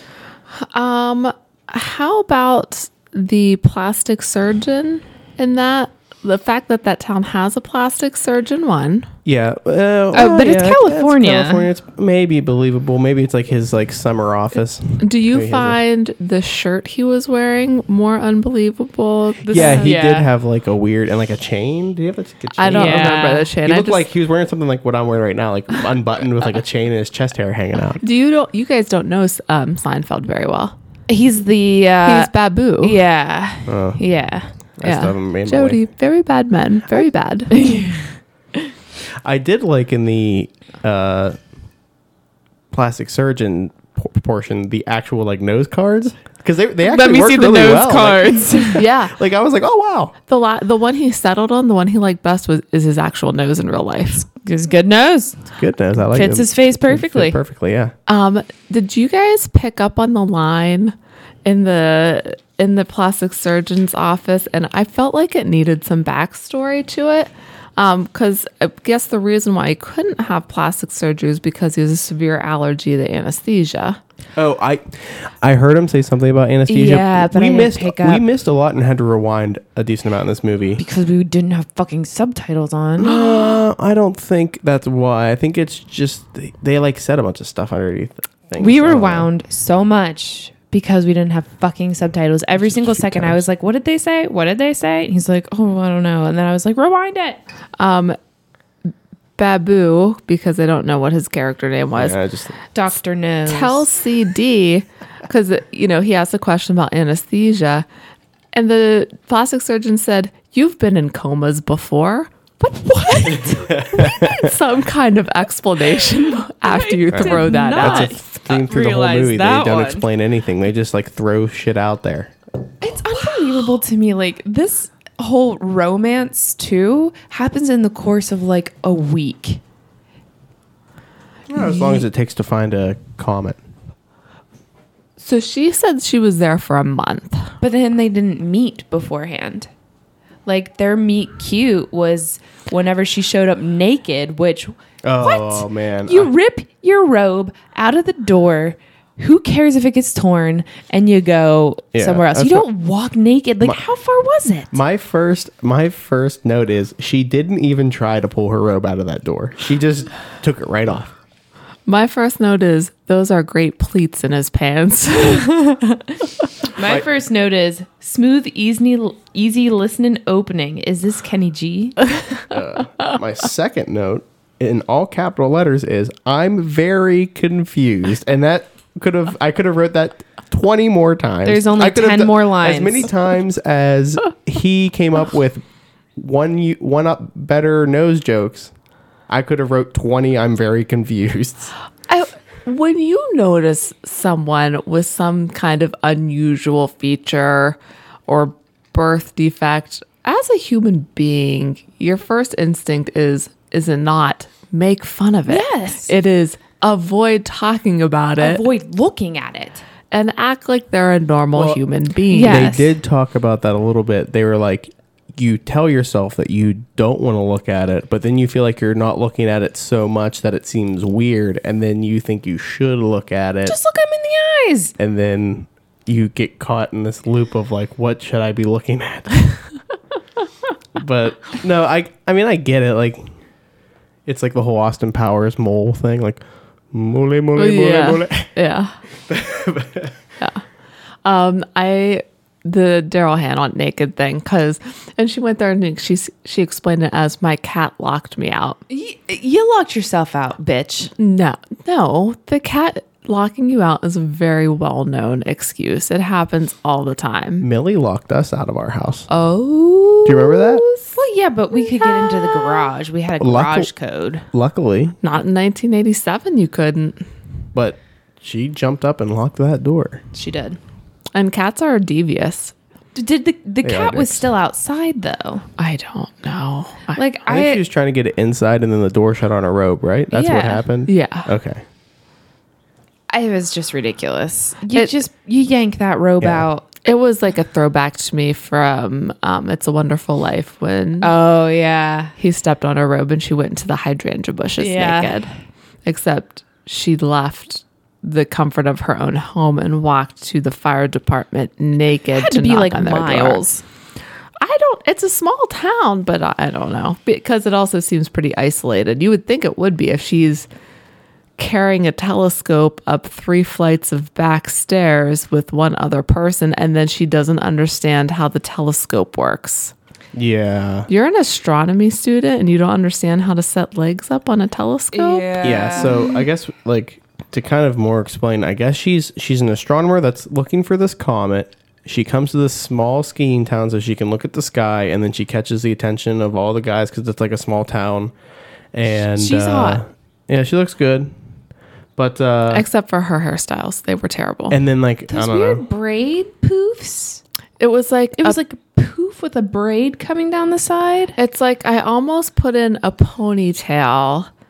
Um, how about the plastic surgeon in that? The fact that that town has a plastic surgeon, one. yeah uh, Oh, but it's yeah, it's California. california it's maybe believable maybe it's like his like summer office Do you Maybe he has a- find the shirt he was wearing more unbelievable? This yeah he Yeah. did have like a weird and like a chain do you have like, a chain I don't Yeah. remember the chain. he I looked just, like he was wearing something like what I'm wearing right now, like unbuttoned with like a chain and his chest hair hanging out. do you don't you guys don't know um, Seinfeld very well? He's the uh He's Babu. yeah. Oh. Yeah. I still haven't made my way Jody, very bad men, very bad. I did like in the uh, plastic surgeon por- portion the actual like nose cards because they they actually Let me work see the really nose well. Like- cards. yeah, Like, I was like, oh wow, the la- the one he settled on, the one he liked best was is his actual nose in real life. His good nose. it's good nose. I like Fits it. his face It fit perfectly. perfectly, yeah. Um, did you guys pick up on the line in the in the plastic surgeon's office? And I felt like it needed some backstory to it. Um, 'cause because I guess the reason why he couldn't have plastic surgery is because he has a severe allergy to anesthesia. Oh, I I heard him say something about anesthesia. Yeah, but we I didn't missed pick we up. missed a lot and had to rewind a decent amount in this movie. Because we didn't have fucking subtitles on. Uh, I don't think that's why. I think it's just they, they like said a bunch of stuff underneath. Things, I we don't were know. wound so much because we didn't have fucking subtitles. Every single second I was like, What did they say? What did they say? And he's like, Oh, I don't know. And then I was like, Rewind it. Babu, because I don't know what his character name was, Yeah, I just Doctor knows. tell CD because you know he asked a question about anesthesia, and the plastic surgeon said, "You've been in comas before." But what? we need some kind of explanation after you I throw did that not. out. That's a theme through the whole realize movie. They that don't one. explain anything. They just like throw shit out there. It's unbelievable to me. Like this, whole romance too happens in the course of like a week. Yeah, as long as it takes to find a comet. So she said she was there for a month. But then they didn't meet beforehand. Like their meet cute was whenever she showed up naked, which Oh what? man, You I- rip your robe out of the door. Who cares if it gets torn and you go Yeah, somewhere else? You that's what- don't walk naked. Like how far was it? my first my first note is she didn't even try to pull her robe out of that door. She just took it right off. My first note is those are great pleats in his pants. My first note is smooth, easy, easy listening opening. Is this Kenny G? My second note in all capital letters is I'm very confused, and that could have I could have wrote that twenty more times. There's only I could have 10 done- more As lines. many times as he came up with one you- one up better nose jokes. I could have wrote twenty. I'm very confused. I, when you notice someone with some kind of unusual feature or birth defect, as a human being, your first instinct is is it not make fun of it. Yes. It is avoid talking about it Avoid looking at it. and act like they're a normal Well, human being. yeah. Yes. They did talk about that a little bit. They were like, you tell yourself that you don't want to look at it, but then you feel like you're not looking at it so much that it seems weird, and then you think you should look at it, Just look him in the eyes. and then you get caught in this loop of like, what should I be looking at? but no, I I mean I get it. Like, it's like the whole Austin Powers mole thing, like. Mole, mole, mole, yeah. mole. Yeah. Yeah. Um, I the Daryl Hannah naked thing because, and she went there and she she explained it as my cat locked me out. Y- you locked yourself out, bitch. No, no, the cat locking you out is a very well known excuse. It happens all the time. Millie locked us out of our house. Oh, Mm. Do you remember that? Well, yeah, but we could get into the garage. We had a Luck- garage code. Luckily, Not in 1987, you couldn't. but she jumped up and locked that door. She did. And cats are devious. D- Did the the are cat was dicks. still outside though? I don't know. I- Like I, think I, she was trying to get it inside, and then the door shut on a rope. Right? That's Yeah. what happened. Yeah. Okay. I, was just ridiculous. You It- just you yank that robe Yeah. out. it was like a throwback to me from um, It's a Wonderful Life when Oh yeah, he stepped on her robe and she went into the hydrangea bushes Yeah. naked. Except she left the comfort of her own home and walked to the fire department naked had to, be knock like on their door. miles. I don't. It's a small town, but I, I don't know because it also seems pretty isolated. You would think it would be if she's carrying a telescope up three flights of back stairs with one other person, and then she doesn't understand how the telescope works. Yeah. You're an astronomy student and you don't understand how to set legs up on a telescope. yeah. So I guess like to kind of more explain, I guess she's she's an astronomer that's looking for this comet. She comes to this small skiing town so she can look at the sky, and then she catches the attention of all the guys because it's like a small town. And She's uh, hot. Yeah, she looks good, but uh, Except for her hairstyles, they were terrible. and then like I Those don't weird know. braid poofs. it was like It a was like a poof with a braid coming down the side. It's like I almost put in a ponytail